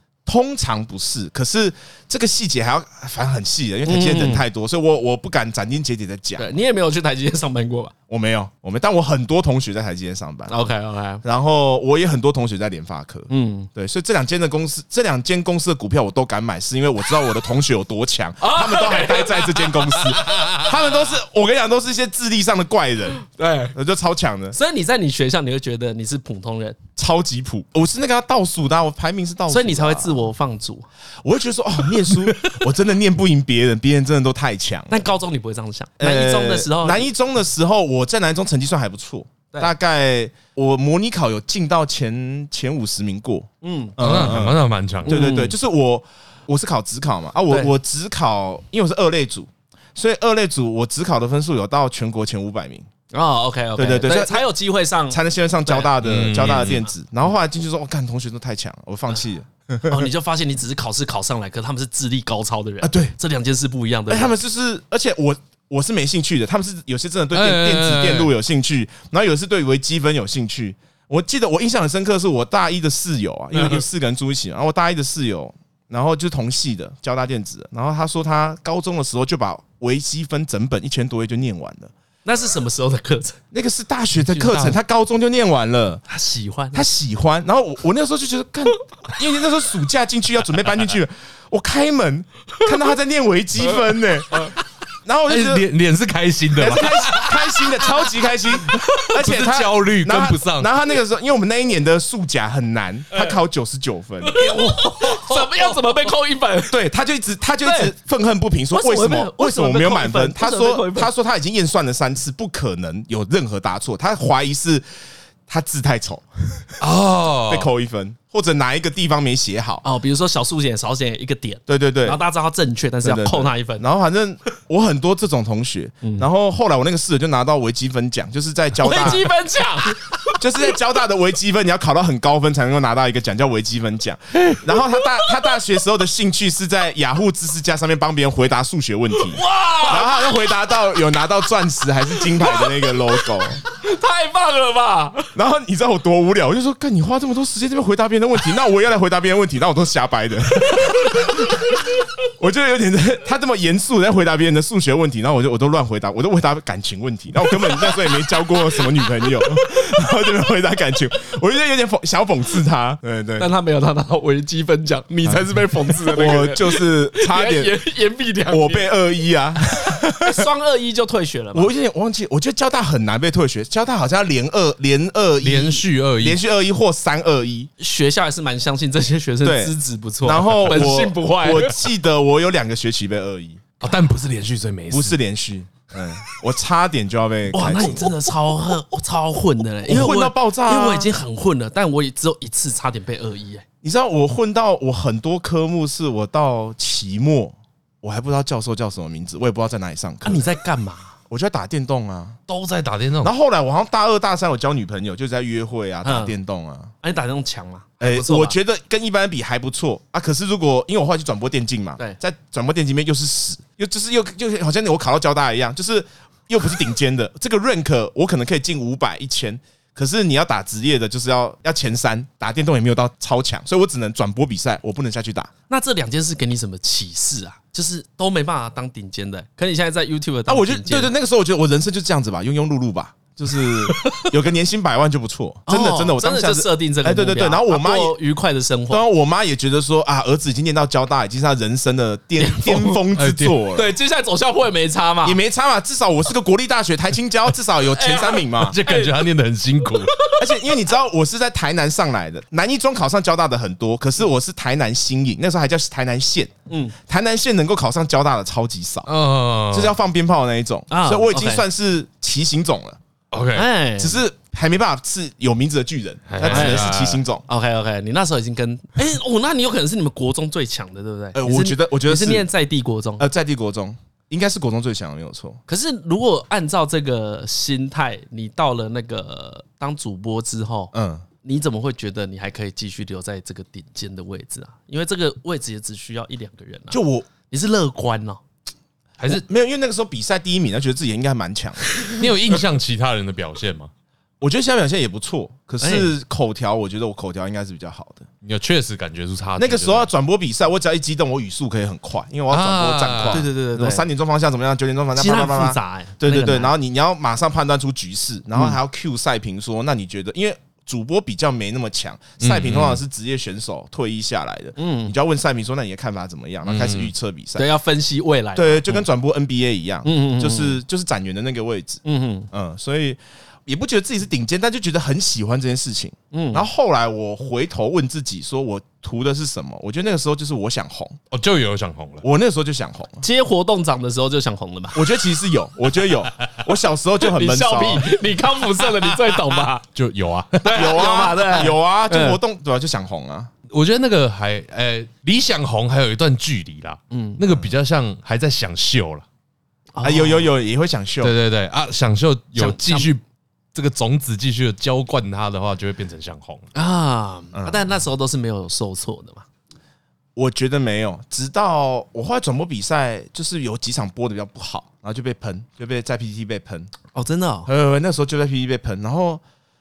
通常不是，可是这个细节还要反正很细的，因为台积电嗯人太多，所以我我不敢斩钉截铁的讲。对你也没有去台积电上班过吧我没有，我没，但我很多同学在台积电上班， ？OK OK，然后我也很多同学在联发科，嗯，对，所以这两间的公司，这两间公司的股票我都敢买，是因为我知道我的同学有多强，哦他们都还待在这间公 司，他们都是我跟你讲，都是一些智力上的怪人，对。我就超强的，所以你在你学校，你会觉得你是普通人，超级普，我是那个倒数的啊、我排名是倒数的啊、所以你才会自我放逐。我会觉得说，哦，念书我真的念不赢别人，别人真的都太强了。但高中你不会这样想，南一中的时候，呃南一中的时候，我在南一中成绩算还不错，对大概我模拟考有进到前前五十名过。嗯，哦那那那蛮强，对对对，就是我我是考职考嘛，啊，我对我职考，因为我是二类组。所以二类组我职考的分数有到全国前五百名，哦，OK OK，对对对所以才有机会上。才能先上交大的嗯交大的电子。然后后来进去说，我看同学都太强了，我放弃了。哦，你就发现你只是考试考上来，可他们是智力高超的人啊对这两件事不一样的。哎，对不对他们就是，而且我我是没兴趣的，他们是有些真的对哎哎电哎电子电路有兴趣，然后有些对微积分有兴趣。我记得我印象很深刻，是我大一的室友嗯啊，因为有四个人住一起，然后我大一的室友，然后就是同系的交大电子的，然后他说他高中的时候就把微积分整本一千多页就念完了，那是什么时候的课程？那个是大学的课哎大程，他高中就念完了。他喜欢他喜欢。然后我我那时候就觉得， 看，因为那时候暑 嗯假进去要准备搬进去了，我开门看到他在念微积分呢、然后我而就觉且得。哎脸脸是开心的还吧是？开心开心的，超级 开心，而且不他是焦虑然后他跟不上然后他那个时候，因为我们那一年的数甲很难，他哎考九十九 分，怎么样？怎么被扣一分？对，他就一直他就一直对愤恨不平，说为什为什么么被为什么我没有满分？为什他么被扣一分为什么被扣一说分他说他已经验算了三次，不可能有任何答错，他怀疑是他字太丑哦被，扣一分，或者哪一个地方没写好。哦，比如说小数点少写一个点，对对对，然后大家知道他正确，但是要对对对扣他一分。嗯然后反正我很多这种同学，然后后来我那个室友就拿到微积分奖，就是在交微大积分 奖，就是在交大的微积分，你要考到很高分才能够拿到一个奖，叫微积分奖。然后他大他大学时候的兴趣是在雅虎知识家上面帮别人回答数学问题，然后他好像回答到有拿到钻石还是金牌的那个 logo。太棒了吧！然后你知道我多无聊，我就说：干，你花这么多时间这边回答别人的问题，那我也要来回答别人的问题，那我都是瞎掰的。 我就有点在他这么严肃地在回答别人的数学问题，然后我就我都乱回答，我都回答感情问题，然后我根本那时候也没交过什么女朋友， 然后这边回答感情，我就有点讽想讽刺他，对对但，他没有拿到微积分奖，你才是被讽刺的那个我人。就是 你差还点言言必两我年被恶意啊，双二一就退学了嘛。我有点忘记，我觉得交大很难被退学，交大好像要连二连二一连续二一连，续二一或三二一，学校还是蛮相信这些学生对资质不错，然后我本性不坏。我记得我有两个学期被恶意，哦但不是连续，所以没事。不是连续，嗯，我差点就要被 哇，开那除你真的超混，超混的嘞！因为我混到爆炸啊因为我已经很混了，但我也只有一次差点被恶意。哎，你知道我混到我很多科目是我到期末我还不知道教授叫什么名字，我也不知道在哪里上啊，课，你在干嘛？我就在打电动啊。都在打电动然，后后来我好像大二大三我交女朋友，就是在约会啊，打嗯电动啊。啊，你打那种强吗？哎、不错吧我觉得跟一般人比还不错啊。可是如果因为我后来去转播电竞嘛，对在转播电竞里面又是屎，又就是又又好像我考到交大一样，就是又不是顶尖的 这个 rank，我可能可以进五百一千。可是你要打职业的，就是要要前三，打电动也没有到超强，所以我只能转播比赛，我不能下去打。啊那这两件事给你什么启示啊？就是都没办法当顶尖的，可你现在在 YouTube 啊，当我就顶尖对对，那个时候我觉得我人生就这样子吧，庸庸碌碌吧，就是有个年薪百万就 不错，真的哦真的，我真当的下就是设定这个哎目标，对对对然后我妈啊也啊过愉快的生当活，然，我妈也觉得说啊，儿子已经念到交大，已经是他人生的巅巅峰之作 了。啊对，接下来走校会没差嘛也？没差嘛，至少我是个国立大学台青交，至少有前三名嘛。 就感觉他念得很辛苦。而且因为你知道我是在台南上来的，南一中考上交大的很多，可是我是台南新营，那时候还叫台南县，嗯，台南县能够考上交大的超级少，嗯，哎就是要放鞭炮的那一种，啊所以我已经 OK 算是骑行种了， OK，哎，只是还没办法是有名字的巨人，哎他只能是骑行种。 OK OK，你那时候已经 跟哎哦，那你有可能是你们国中最强的，对不对？呃你是我觉得我觉得你是是念在地国中，呃，在地国中应该是国中最强的，没有错。可是如果按照这个心态，你到了那个当主播之后，嗯，你怎么会觉得你还可以继续留在这个顶尖的位置啊？因为这个位置也只需要一两个人啊。就我你是乐观哦，还是没有，因为那个时候比赛第一名，他觉得自己应该还蛮强的。你有印象其他人的表现吗？我觉得现在表现也不错，可哎是口条，我觉得我口条应该是比较好的。你有确实感觉出啊差距。那个时候要转播比赛，我只要一激动，我语速可以很快，因为我要转播战况。啊对 对对对对什么三点钟方向怎么样，九点钟方向，其实叭它叭很叭复叭。杂哎、对对那个对，难嗯然后你你要马上判断出局势，然后还要 Q 赛评说，那你觉得，因为主播比较没那么强，赛评通常是职业选手退役下来的，嗯，你就要问赛评说，那你的看法怎么样，然后开始预测比赛嗯对。要分析未来。，对，就跟转播 NBA 一样，嗯嗯嗯嗯就是就是展员的那个位置，嗯嗯，所以也不觉得自己是顶尖，但就觉得很喜欢这件事情。嗯嗯，然后后来我回头问自己，说我图的是什么？我觉得那个时候就是我想红，哦，就有想红了。我那个时候就想红。哼，接活动长的时候就想红了吧？我觉得其实是有，我觉得有。我小时候就很你闷笑骚屁啊，！你康复社的你最懂 吧？就有啊， 有嘛啊，对有啊，就活动对吧？就想红啊，我觉得那个还呃，理想红还有一段距离啦，嗯，那个比较像还在想秀啦。啊啊，有有有也会想秀对。对对啊，想秀有想继续这个种子继续的浇灌它的话，就会变成想红。啊，但那时候都是没有受挫的嘛。我觉得没有，直到我后来转播比赛，就是有几场播的比较不好，然后就被喷，就被在 PPT 被喷。哦，真的、哦，呃，那时候就在 PPT 被喷，然后，